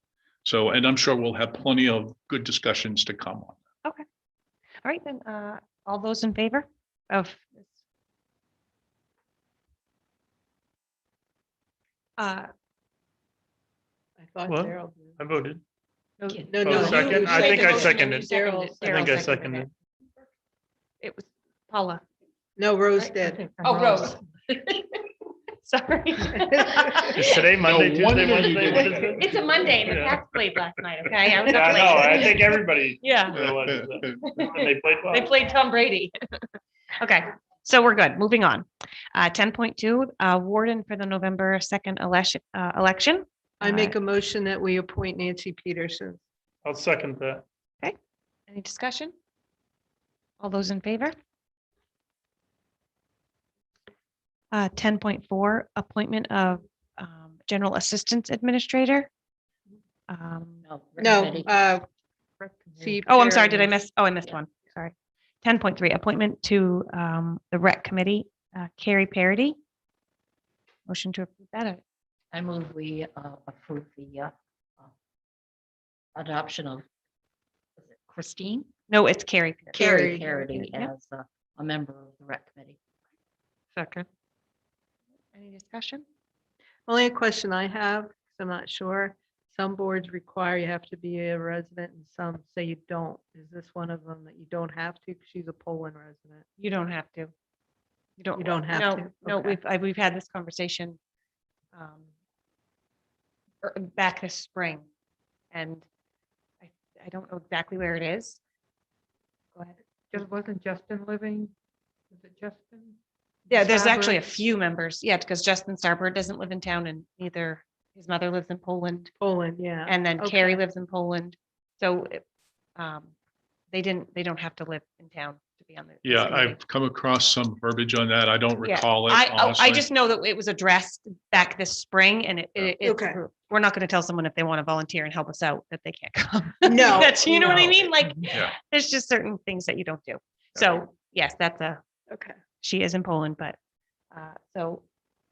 So, and I'm sure we'll have plenty of good discussions to come on. All right, then, uh, all those in favor of? this? Uh, I thought Well, Daryl did. I voted. no, No, Oh, no. you- second? you I think I seconded. seconded. Daryl Daryl I think I seconded seconded. It was Paula. No, Rose right? did. Oh, Rose. Sorry. Is today No Monday, Tuesday, wonder you Wednesday? What did is it? It's a Monday and the Yeah. Cats played last night, okay? I was Yeah, up I know. I late. think Oh. everybody Yeah, realizes that. And They played they well. played Tom Brady. Okay, so we're good. Moving on. Uh, ten point two, uh, warden for the November second election, uh, election. I Uh, make a motion that we appoint Nancy Peterson. I'll second that. Uh, Any discussion? All those in favor? Uh, ten point four, appointment of, um, general assistance administrator. Um, No, uh, see. oh, I'm sorry, did I Perry. miss? Oh, I missed one, sorry. Ten point three, appointment to, um, the rec committee, uh, Carrie Parity. Motion to approve that. uh, I move we uh, approve the uh, uh, adoption of was it Christine No, it's Carrie. Parity. Carrie. Carity Yep. as uh, a member of the rec committee. Second. Any discussion? Only a question I have, 'cause I'm not sure. Some boards require you have to be a resident and some say you don't. Is this one of them that you don't have to? 'Cause She's a Poland resident. You don't have to. You don't. You don't have no, to? No, Okay. we've, I- we've had this conversation um, er, back this spring, and I, I don't know exactly where it is. Go ahead. Just wasn't Justin living? Is it Justin? Yeah, there's actually a Starbird? few members, yeah, because Justin Starbird doesn't live in town and neither, his mother lives in Poland, Poland, yeah. and then Carrie Oh, okay. lives in Poland. So it, um, they didn't, they don't have to live in town to be on the. this Yeah, committee. I've come across some verbiage on that. I don't Yeah, recall it. I, oh, I honestly. just know that it was addressed back this spring and it, it, it's, Okay. we're not gonna tell someone if they wanna volunteer and help us out that they can't come. No, That's, you know what I no. mean? Like, Yeah. there's just certain things that you don't do. So, yes, that's a, Okay. she is in Poland, but, uh, so,